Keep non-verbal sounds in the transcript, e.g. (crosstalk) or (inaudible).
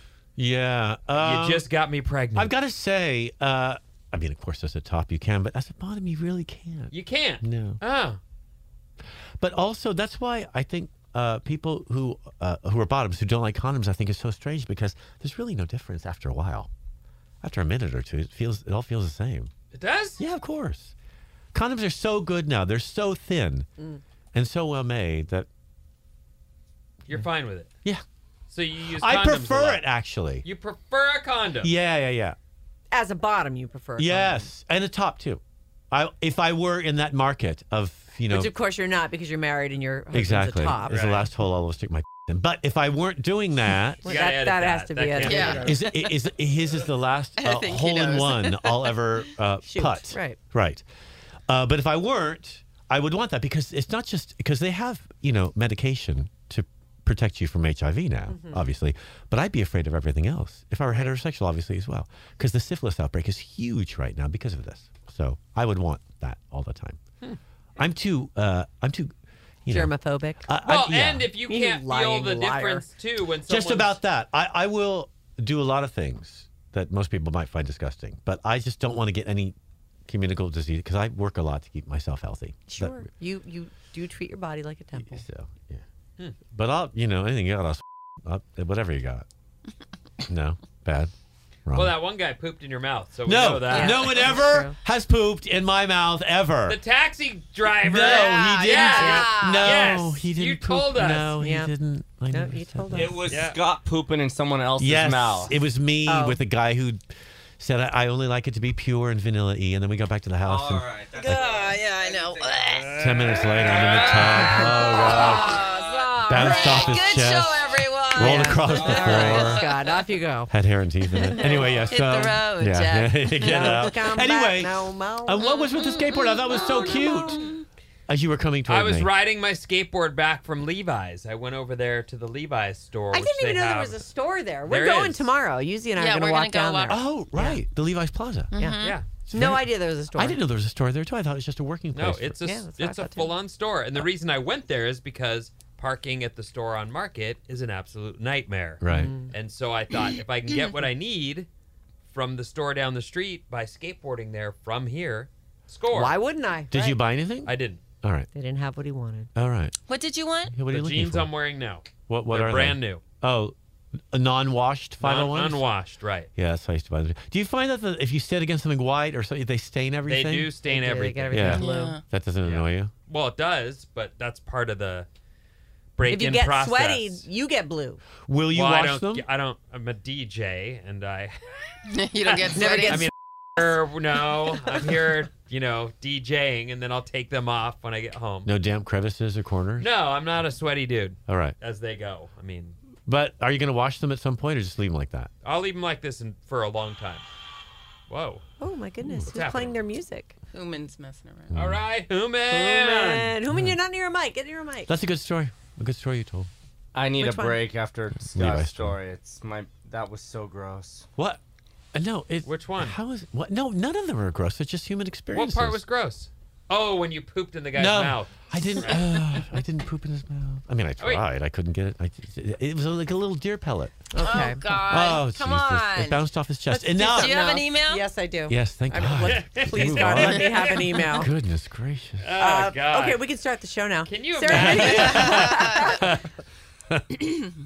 yeah. you um, just got me pregnant. I've got to say, uh, I mean, of course, as a top you can, but as a bottom you really can't. You can't. No. Oh. But also, that's why I think uh, people who uh, who are bottoms who don't like condoms, I think, is so strange because there's really no difference after a while. After a minute or two, it feels it all feels the same. It does? Yeah, of course. Condoms are so good now; they're so thin Mm. and so well made that You're fine with it. yeah, So you use I condoms a lot. prefer it actually. You prefer a condom. yeah, yeah, yeah. As a bottom, you prefer. a Yes, and a top too. I if I were in that market of you condom. know Which, of course, you're not because you're married and your husband's exactly a top. is the Right. last hole I'll stick my (laughs) in. But if I weren't doing that, Well, You gotta that, edit that that. has to That be can't edited. be Yeah. out. is, is his is the last I uh, think he hole in knows. one I'll ever uh, Shoot, putt. right. right. Uh, but if I weren't, I would want that because it's not just because they have you know medication to protect you from HIV now, obviously. But I'd be afraid of everything else if I were heterosexual, obviously as well, because the syphilis outbreak is huge right now because of this. So I would want that all the time. I'm too. Uh, I'm too. You know, Germophobic. I- I- Well, yeah. and if you You can't feel lying the liar. difference too when someone's just about that. I, I will do a lot of things that most people might find disgusting, but I just don't want to get any communicable disease because I work a lot to keep myself healthy. That- sure. you you do treat your body like a temple. so yeah, Hmm. but I'll you know anything you got, I'll, s- I'll whatever you (laughs) got. no, bad, wrong. Well, that one guy pooped in your mouth, so we no, know that. no one that's ever true. has pooped in my mouth ever. The taxi driver. no, Yeah, he didn't. yeah. No, Yes, he didn't. you poop. told us. No, he Yeah. didn't. I No, never you said told that. us. It was Yeah. Scott pooping in someone else's Yes, mouth. it was me Oh. with a guy who said I, I only like it to be pure and vanilla y, and then we got back to the house. All and right. That's Oh, yeah, I know. Ten minutes later, I'm in the tub. Oh wow! Ah, Bounced sorry. off his Good chest. show, everyone. Rolled across the All right, floor. Scott, off you go. Had hair and teeth in it. Anyway, yes. Hit the um, road, yeah, (laughs) Jack. get out. Come back Anyway, no more. and what was with the skateboard? Oh, that was so cute. As you were coming toward I was me. riding my skateboard back from Levi's. I went over there to the Levi's store. I which didn't even they know there have- was a store there. We're There going is. tomorrow. Yuzi and I Yeah, are we're going to gonna walk go down walk- there. Oh right, the Levi's Plaza. Mm. Mm-hmm. Yeah. no idea there was a store. I didn't know there was a store there too. I thought it was just a working place. No, for- it's a Yeah, that's what I it's a thought, too. Uh, full on store, and the reason I went there is because parking at the store on Market is an absolute nightmare. right. Mm. And so I thought if I can get (laughs) what I need from the store down the street by skateboarding there from here, score. Why wouldn't I? Did Right. you buy anything? I didn't. All right. They didn't have what he wanted. All right. What did you want? Yeah, what are the you looking jeans for? I'm wearing now. What what They're are brand they? new. Oh, non-washed Non- 501s? unwashed, right. Yeah, that's how I used to buy them. Do you find that the, if you stand against something white or something, they stain They everything? do stain They do, they everything. get everything Yeah. blue. Yeah. That doesn't Yeah. annoy you? Well, it does, but that's part of the break-in If you get process. sweaty, you get blue. Will you well, I wash don't, them? I don't. I'm a DJ, and I you don't (laughs) get Never sweaty. gets- I mean, er, no, I'm here, you know, DJing, and then I'll take them off when I get home. No damp crevices or corners? No, I'm not a sweaty dude All right. as they go. I mean, But are you going to wash them at some point or just leave them like that? I'll leave them like this in, for a long time. Whoa. Oh my goodness, who's happening? playing their music? Human's messing around. Mm. All right, Oh human. man, Human, you're not near a mic. Get near a mic. That's a good story. A good story you told. I need Which a one? break after Levi's Scott's store. story. It's my that was so gross. What? Uh, No. It, Which one? How is What? No, none of them are gross. It's just human What experiences. part was gross? Oh, when you pooped in the guy's no, mouth. Oh, I (laughs) didn't. Uh, I didn't poop in his mouth. I mean, I wait. tried. I couldn't get it. I, it was like a little deer pellet. okay. Oh, God. oh, Come Jesus. on. It bounced off his chest. Enough. Do you have an email? Yes, I do. Yes, thank I'm- God. look, please, Move God, on. let me have (laughs) an email. Goodness gracious. Oh, Uh, God. Okay, we can start the show now. Can you Sarah imagine (laughs)